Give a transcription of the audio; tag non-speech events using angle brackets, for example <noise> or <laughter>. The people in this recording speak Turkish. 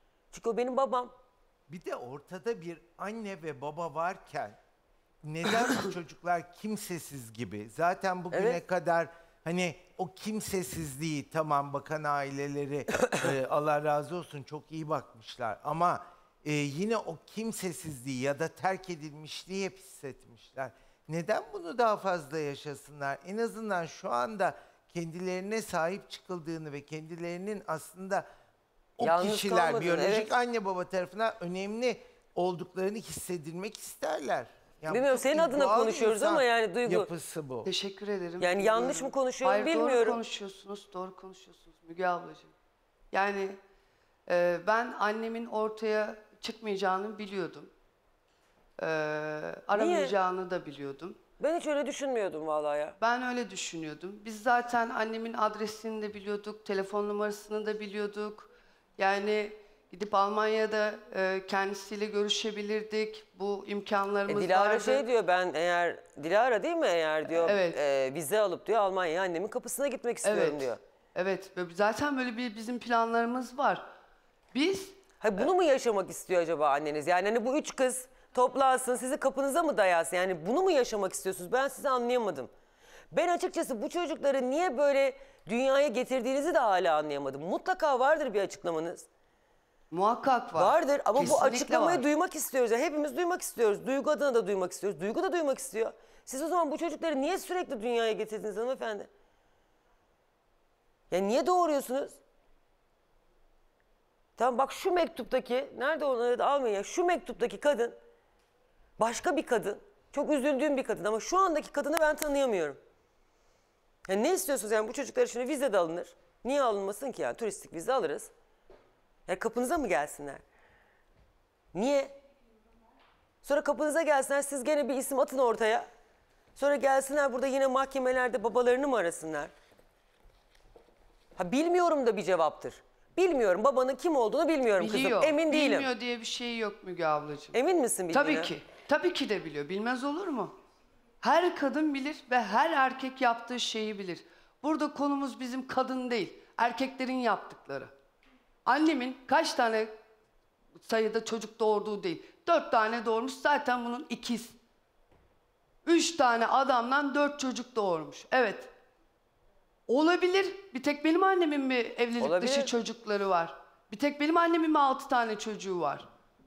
Çünkü o benim babam. Bir de ortada bir anne ve baba varken neden bu <coughs> çocuklar kimsesiz gibi? Zaten bugüne Evet. kadar hani o kimsesizliği tamam bakan aileleri <coughs> e, Allah razı olsun çok iyi bakmışlar ama e, yine o kimsesizliği ya da terk edilmişliği hep hissetmişler. Neden bunu daha fazla yaşasınlar? En azından şu anda kendilerine sahip çıkıldığını ve kendilerinin aslında o Yalnız kişiler biyolojik evet. anne baba tarafından önemli olduklarını hissedilmek isterler. Yani Bilmiyorum, senin adına konuşuyoruz ama yani Duygu- Yapısı bu. Teşekkür ederim. Yani yanlış mı konuşuyorum Hayır, bilmiyorum. Doğru konuşuyorsunuz, doğru konuşuyorsunuz Müge ablacığım. Yani e, ben annemin ortaya çıkmayacağını biliyordum. E, aramayacağını da biliyordum. Ben hiç öyle düşünmüyordum vallahi ya. Ben öyle düşünüyordum. Biz zaten annemin adresini de biliyorduk, telefon numarasını da biliyorduk. Yani gidip Almanya'da e, kendisiyle görüşebilirdik. Bu E, imkanlarımız Dilara vardı. şey diyor ben eğer Dilara değil mi eğer diyor Evet. e, vize alıp diyor Almanya'ya annemin kapısına gitmek istiyorum evet. diyor. Evet. Zaten böyle bir bizim planlarımız var. Biz Hayır, bunu mu yaşamak istiyor acaba anneniz? Yani hani bu üç kız toplansın sizi kapınıza mı dayasın? Yani bunu mu yaşamak istiyorsunuz? Ben sizi anlayamadım. Ben açıkçası bu çocukları niye böyle dünyaya getirdiğinizi de hala anlayamadım. Mutlaka vardır bir açıklamanız. muhakkak var. Vardır ama bu Kesinlikle açıklamayı var. duymak istiyoruz. Yani hepimiz duymak istiyoruz. Duygu adına da duymak istiyoruz. Duygu da duymak istiyor. Siz o zaman bu çocukları niye sürekli dünyaya getirdiniz hanımefendi? Ya niye doğuruyorsunuz? Tamam bak şu mektuptaki, nerede onları da almayın ya. Şu mektuptaki kadın başka bir kadın. Çok üzüldüğüm bir kadın ama şu andaki kadını ben tanıyamıyorum. Yani ne istiyorsunuz yani bu çocuklar şimdi vize de alınır. Niye alınmasın ki yani turistik vize alırız. Ya kapınıza mı gelsinler? Niye? Sonra kapınıza gelsinler siz gene bir isim atın ortaya. Sonra gelsinler burada yine mahkemelerde babalarını mı arasınlar? Ha bilmiyorum da bir cevaptır. Bilmiyorum babanın kim olduğunu bilmiyorum Biliyor. kızım. Emin değilim. Bilmiyor diye bir şey yok Müge ablacığım. Emin misin bildiğine? Tabii ki. Tabii ki de biliyor. Bilmez olur mu? Her kadın bilir ve her erkek yaptığı şeyi bilir. Burada konumuz bizim kadın değil. Erkeklerin yaptıkları. Annemin kaç tane sayıda çocuk doğurduğu değil. Dört tane doğurmuş zaten bunun ikiz. Üç tane adamdan dört çocuk doğurmuş. Evet. Olabilir. Bir tek benim annemin mi evlilik Olabilir. dışı çocukları var? Bir tek benim annemin mi altı tane çocuğu var?